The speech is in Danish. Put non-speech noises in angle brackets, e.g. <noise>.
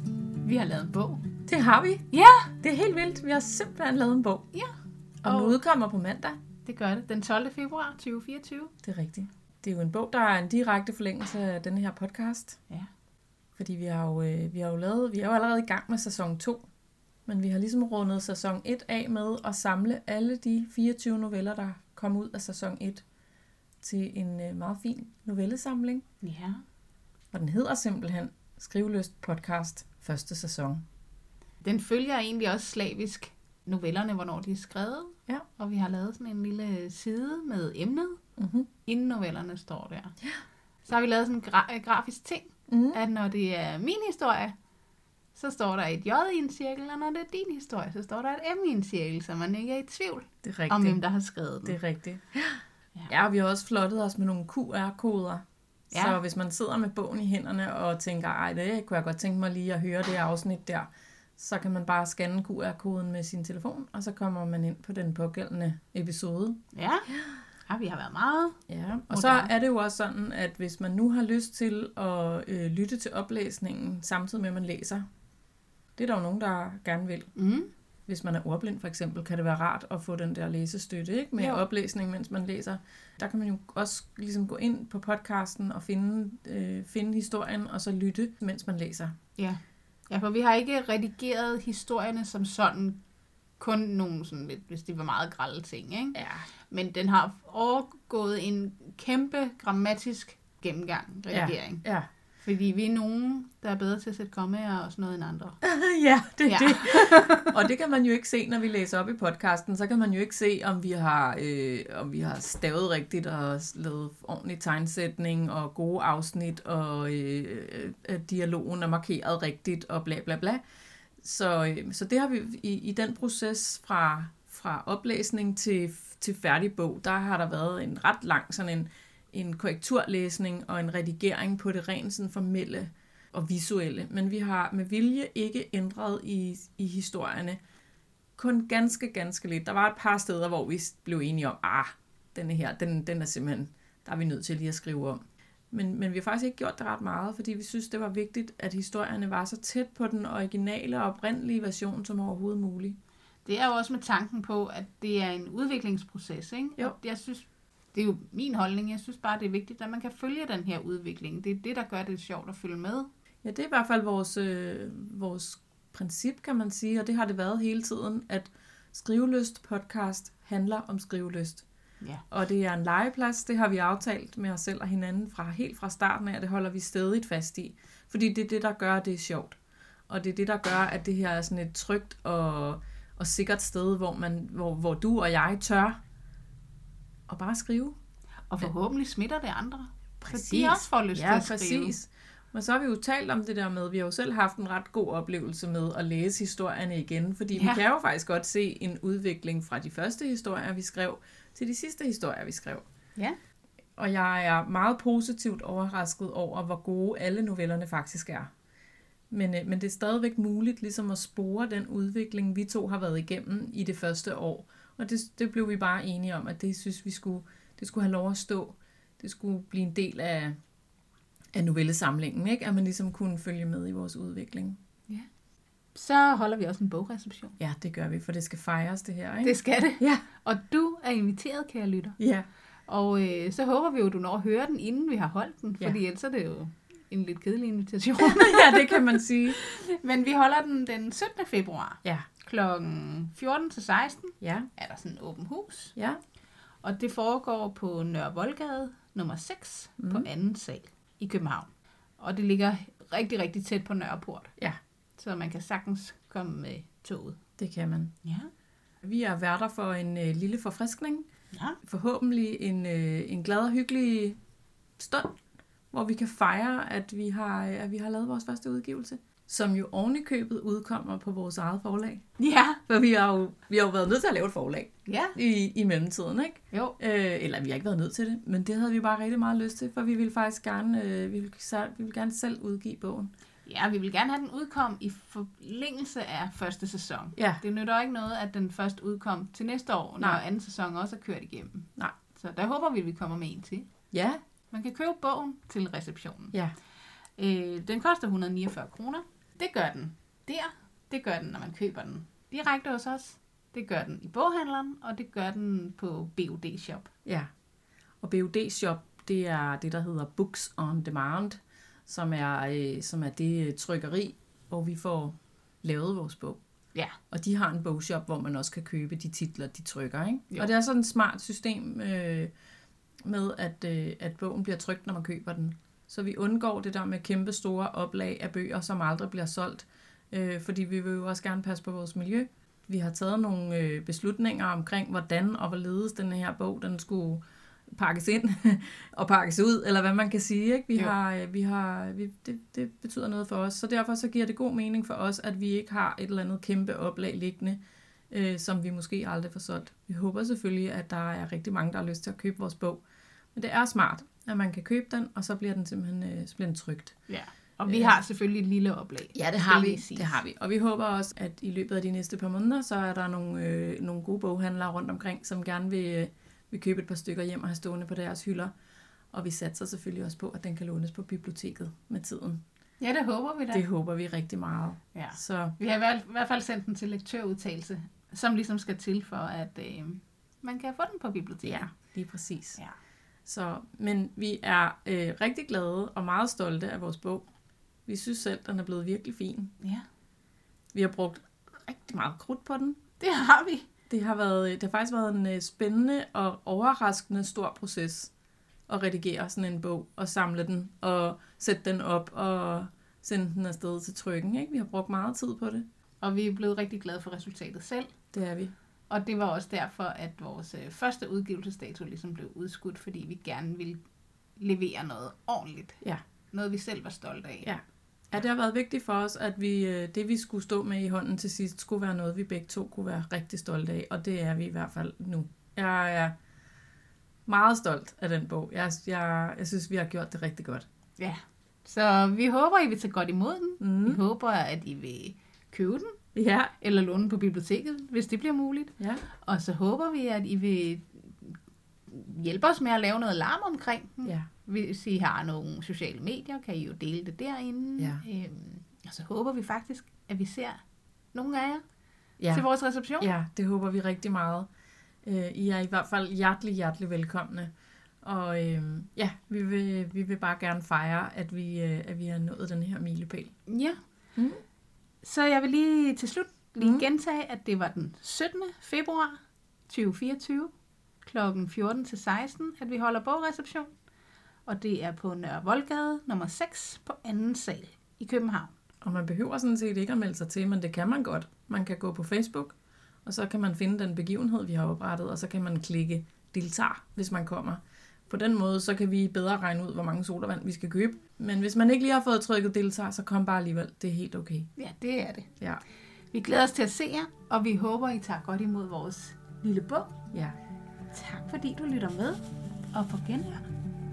Vi har lavet en bog. Det har vi. Ja, Det er helt vildt. Vi har simpelthen lavet en bog. Ja. Og den Og- udkommer på mandag. det gør det. Den 12. februar 2024. Det er rigtigt. Det er jo en bog, der er en direkte forlængelse af den her podcast. Ja. Fordi vi har jo, øh, vi har jo lavet, vi er jo allerede i gang med sæson 2. Men vi har ligesom rundet sæson 1 af med at samle alle de 24 noveller, der kom ud af sæson 1 til en øh, meget fin novellesamling. Ja. Og den hedder simpelthen Skriveløst podcast første sæson. Den følger egentlig også slavisk novellerne, hvornår de er skrevet. Ja. Og vi har lavet sådan en lille side med emnet, Mm-hmm. inden novellerne står der. Ja. Så har vi lavet sådan en gra- øh, grafisk ting, Mm. at når det er min historie, så står der et J i en cirkel, og når det er din historie, så står der et M i en cirkel, så man ikke er i tvivl Det er om, hvem der har skrevet den. Det er rigtigt. Ja. Ja. ja, og vi har også flottet os med nogle QR-koder. Ja. Ja. Så hvis man sidder med bogen i hænderne og tænker, ej, det kunne jeg godt tænke mig lige at høre det afsnit der, så kan man bare scanne QR-koden med sin telefon, og så kommer man ind på den pågældende episode. Ja. ja, vi har været meget. Ja, og så Moderne. er det jo også sådan, at hvis man nu har lyst til at øh, lytte til oplæsningen, samtidig med at man læser, det er der jo nogen, der gerne vil. Mm. Hvis man er ordblind for eksempel, kan det være rart at få den der læsestøtte ikke? med Jo. jo. oplæsning, mens man læser. Der kan man jo også ligesom gå ind på podcasten og finde, øh, finde historien, og så lytte, mens man læser. Ja. ja, for vi har ikke redigeret historierne som sådan, kun nogle sådan lidt, hvis det var meget grælde ting, ikke? Ja, Men den har overgået en kæmpe grammatisk gennemgang, redigering. Ja. ja. Fordi vi er nogen, der er bedre til at sætte kommaer og sådan noget end andre. ja, det er Ja. ja. det. Og det <laughs> kan man jo ikke se, når vi læser op i podcasten. Så kan man jo ikke se, om vi har, øh, om vi har stavet rigtigt og lavet ordentlig tegnsætning og gode afsnit, og øh, øh, at dialogen er markeret rigtigt og bla bla bla. Så, øh, så det har vi i, i den proces fra, fra oplæsning til, til færdig bog, der har der været en ret lang sådan en, en korrekturlæsning og en redigering på det rent sådan formelle og visuelle. Men vi har med vilje ikke ændret i, i historierne. Kun ganske, ganske lidt. Der var et par steder, hvor vi blev enige om, ah, denne her, den, den er simpelthen, der er vi nødt til lige at skrive om. Men, men vi har faktisk ikke gjort det ret meget, fordi vi synes, det var vigtigt, at historierne var så tæt på den originale og oprindelige version som overhovedet muligt. Det er jo også med tanken på, at det er en udviklingsproces, ikke? Jo. Og Jeg synes, det er jo min holdning, jeg synes bare, det er vigtigt, at man kan følge den her udvikling. Det er det, der gør det sjovt at følge med. Ja, det er i hvert fald vores, øh, vores princip, kan man sige, og det har det været hele tiden, at Skriveløst podcast handler om skriveløst. Ja. Og det er en legeplads, det har vi aftalt med os selv og hinanden fra helt fra starten af, og det holder vi stadig fast i. Fordi det er det, der gør, at det er sjovt. Og det er det, der gør, at det her er sådan et trygt og, og sikkert sted, hvor, man, hvor, hvor du og jeg tør at bare skrive. Og forhåbentlig smitter det andre. Så de også får lyst ja, til at skrive. præcis. Men så har vi jo talt om det der med, vi har jo selv haft en ret god oplevelse med at læse historierne igen, fordi ja. Ja. vi kan jo faktisk godt se en udvikling fra de første historier, vi skrev, til de sidste historier, vi skrev. Ja. Og jeg er meget positivt overrasket over, hvor gode alle novellerne faktisk er. Men, øh, men det er stadigvæk muligt ligesom at spore den udvikling, vi to har været igennem i det første år. Og det, det blev vi bare enige om, at det synes vi skulle, det skulle have lov at stå. Det skulle blive en del af, af novellesamlingen, ikke? at man ligesom kunne følge med i vores udvikling. Så holder vi også en bogreception. Ja, det gør vi, for det skal fejres det her. Ikke? Det skal det. Ja. Og du er inviteret, kære lytter. Ja, <laughs> Og øh, så håber vi jo, du når at høre den, inden vi har holdt den. Ja. Fordi ellers er det jo en lidt kedelig <laughs> invitation. ja, det kan man sige. Men vi holder den den 17. februar Ja, kl. 14 til 16. ja, Er der sådan en åben hus? ja. Og Og det foregår på Nørre Voldgade nummer 6 mm. på anden sal i København. Og det ligger rigtig, rigtig tæt på Nørreport, ja, så man kan sagtens komme med toget. det kan man. Ja. Vi er værter for en øh, lille forfriskning. ja. Forhåbentlig en, øh, en glad og hyggelig stund, hvor vi kan fejre, at vi har, øh, at vi har lavet vores første udgivelse. Som jo ovenikøbet udkommer på vores eget forlag. Ja. For vi har jo, vi har jo været nødt til at lave et forlag Ja. i, i mellemtiden, ikke? Jo. Øh, eller vi har ikke været nødt til det, men det havde vi bare rigtig meget lyst til, for vi ville faktisk gerne, øh, vi ville, selv- vi ville gerne selv udgive bogen. Ja, vi vil gerne have den udkom i forlængelse af første sæson. Ja, Det nytter ikke noget, at den først udkom til næste år, når Nej. anden sæson også er kørt igennem. Nej. Så der håber vi, at vi kommer med en til. ja, Man kan købe bogen til receptionen. ja, Øh, den koster 149 kroner. Det gør den der. Det gør den, når man køber den direkte hos os. Det gør den i boghandleren, og det gør den på BOD Shop. Ja. Og BUD Shop, det er det, der hedder Books on Demand, som er, øh, som er det øh, trykkeri, hvor vi får lavet vores bog. Ja, Og de har en bogshop, hvor man også kan købe de titler, de trykker. Ikke? Jo. Og det er sådan et smart system øh, med, at, øh, at bogen bliver trykt, når man køber den. Så vi undgår det der med kæmpe store oplag af bøger, som aldrig bliver solgt. Øh, fordi vi vil jo også gerne passe på vores miljø. Vi har taget nogle øh, beslutninger omkring, hvordan og hvorledes den her bog den skulle pakkes ind og pakkes ud, eller hvad man kan sige. Ikke? Vi Jo. har, øh, vi har, vi, det, det betyder noget for os. Så derfor så giver det god mening for os, at vi ikke har et eller andet kæmpe oplag liggende, øh, som vi måske aldrig får solgt. Vi håber selvfølgelig, at der er rigtig mange, der har lyst til at købe vores bog. Men det er smart, at man kan købe den, og så bliver den simpelthen øh, så bliver den trygt. ja. Og vi har selvfølgelig et lille oplag. Øh. Ja, det har vi. Det har vi. Og vi håber også, at i løbet af de næste par måneder, så er der nogle, øh, nogle gode boghandlere rundt omkring, som gerne vil, øh, vil købe et par stykker hjem og have stående på deres hylder. Og vi satser selvfølgelig også på, at den kan lånes på biblioteket med tiden. Ja, det håber vi da. Ja. Det håber vi rigtig meget. Ja. Så Vi har i hvert- i hvert fald sendt den til lektørudtalelse, som ligesom skal til for, at øh, man kan få den på biblioteket. ja, lige præcis. ja. Så, men vi er øh, rigtig glade og meget stolte af vores bog. Vi synes selv, den er blevet virkelig fin. ja. Vi har brugt rigtig meget krudt på den. Det har vi. Det har, været, det har faktisk været en øh, spændende og overraskende stor proces at redigere sådan en bog og samle den og sætte den op og sende den afsted til trykken. Ikke? Vi har brugt meget tid på det. Og vi er blevet rigtig glade for resultatet selv. Det er vi. Og det var også derfor, at vores øh, første udgivelsesdato ligesom blev udskudt, fordi vi gerne ville levere noget ordentligt. Ja. Noget, vi selv var stolte af. Ja. Ja, det har været vigtigt for os, at vi, øh, det vi skulle stå med i hånden til sidst, skulle være noget, vi begge to kunne være rigtig stolte af, og det er vi i hvert fald nu. Jeg er meget stolt af den bog. Jeg, jeg, jeg synes, vi har gjort det rigtig godt. ja. Så vi håber, I vil tage godt imod den. Mm. Vi håber, at I vil købe den, Ja, eller låne den på biblioteket, hvis det bliver muligt. ja. Og så håber vi, at I vil hjælpe os med at lave noget larm omkring den. ja. Hvis I har nogle sociale medier, kan I jo dele det derinde. Ja. Øhm, og så håber vi faktisk, at vi ser nogle af jer ja. til vores reception. Ja, det håber vi rigtig meget. Øh, I er i hvert fald hjertelig, hjertelig velkomne. Og øh, ja, vi vil, vi vil bare gerne fejre, at vi, øh, at vi har nået den her milepæl. ja. Mm. Så jeg vil lige til slut lige Mm. mm. gentage, at det var den 17. februar 2024 kl. 14 til 16, at vi holder bogreception. Og det er på Nørre Voldgade nummer 6 på anden sal i København. Og man behøver sådan set ikke at melde sig til, men det kan man godt. Man kan gå på Facebook, og så kan man finde den begivenhed, vi har oprettet, og så kan man klikke deltager, hvis man kommer. På den måde, så kan vi bedre regne ud, hvor mange sodavand vi skal købe. Men hvis man ikke lige har fået trykket deltager, så kom bare alligevel. Det er helt okay. Ja, det er det. Ja, Vi glæder os til at se jer, og vi håber, I tager godt imod vores lille bog. ja. Tak fordi du lytter med, og på genhør.